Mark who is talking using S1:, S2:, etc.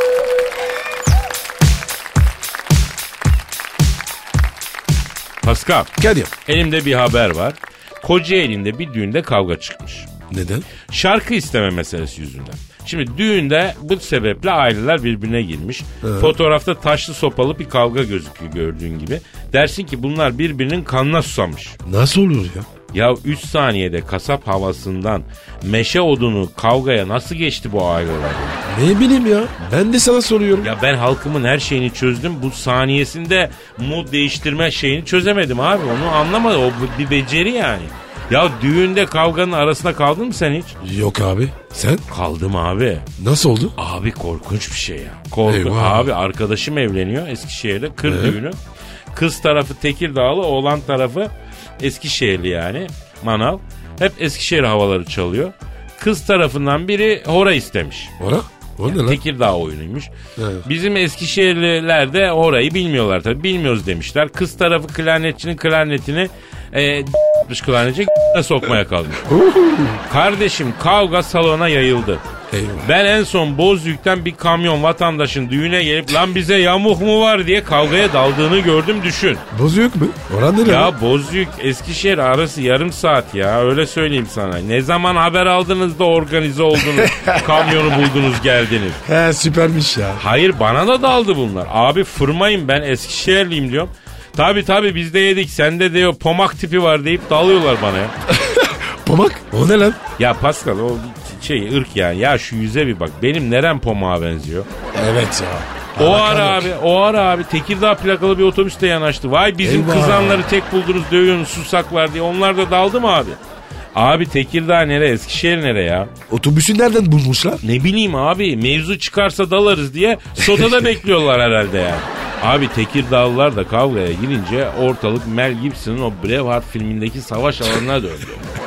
S1: Pascal
S2: Kadir.
S1: elimde bir haber var. Kocaeli'nde bir düğünde kavga çıkmış.
S2: Neden?
S1: Şarkı isteme meselesi yüzünden. Şimdi düğünde bu sebeple aileler birbirine girmiş. Fotoğrafta taşlı sopalı bir kavga gözüküyor gördüğün gibi. Dersin ki bunlar birbirinin kanına susamış.
S2: Nasıl olur ya?
S1: Ya 3 saniyede kasap havasından meşe odunu kavgaya nasıl geçti bu aileler?
S2: Ne bileyim ya. Ben de sana soruyorum.
S1: Ya ben halkımın her şeyini çözdüm. Bu saniyesinde mood değiştirme şeyini çözemedim abi. Onu anlamadım. O bir beceri yani. Ya düğünde kavganın arasında kaldın mı sen hiç?
S2: Yok abi. Sen?
S1: Kaldım abi.
S2: Nasıl oldu?
S1: Abi korkunç bir şey ya. Korkunç.
S2: Eyvah.
S1: Abi arkadaşım evleniyor Eskişehir'de kır düğünü. Kız tarafı Tekirdağlı, oğlan tarafı Eskişehirli yani. Manav. Hep Eskişehir havaları çalıyor. Kız tarafından biri hora istemiş.
S2: Ora? O ne lan?
S1: Tekirdağ oyunuymuş.
S2: Evet.
S1: Bizim Eskişehirliler de orayı bilmiyorlar tabii. Bilmiyoruz demişler. Kız tarafı klarnetçinin klarnetini e, klarnetçi sokmaya kalmış. Kardeşim kavga salona yayıldı.
S2: Eyvah.
S1: Ben en son Bozüyük'ten bir kamyon vatandaşın düğüne gelip lan bize yamuk mu var diye kavgaya daldığını gördüm düşün.
S2: Bozuyor mu? Oran ne lan?
S1: Ya Bozüyük Eskişehir arası yarım saat ya öyle söyleyeyim sana. Ne zaman haber aldınız da organize oldunuz kamyonu buldunuz geldiniz.
S2: He süpermiş ya.
S1: Hayır bana da daldı bunlar. Abi fırmayın ben Eskişehirliyim diyorum. Tabi tabi biz de yedik sende diyor pomak tipi var deyip dalıyorlar bana ya.
S2: Pomak. O ne lan?
S1: Ya Pascal o şey ırk yani ya şu yüze bir bak benim nerem pomağa benziyor.
S2: Evet ya.
S1: O
S2: Alakalı
S1: ara
S2: yok.
S1: abi, o ara abi Tekirdağ plakalı bir otobüste yanaştı. Vay bizim
S2: Eyvah.
S1: kızanları tek buldunuz dövüyorsunuz susaklar diye. Onlar da daldı mı abi? Abi Tekirdağ nere, Eskişehir nere ya?
S2: Otobüsü nereden bulmuşlar?
S1: Ne bileyim abi mevzu çıkarsa dalarız diye sotada bekliyorlar herhalde yani. Abi Tekirdağlılar da kavgaya girince ortalık Mel Gibson'ın o Braveheart filmindeki savaş alanına döndü.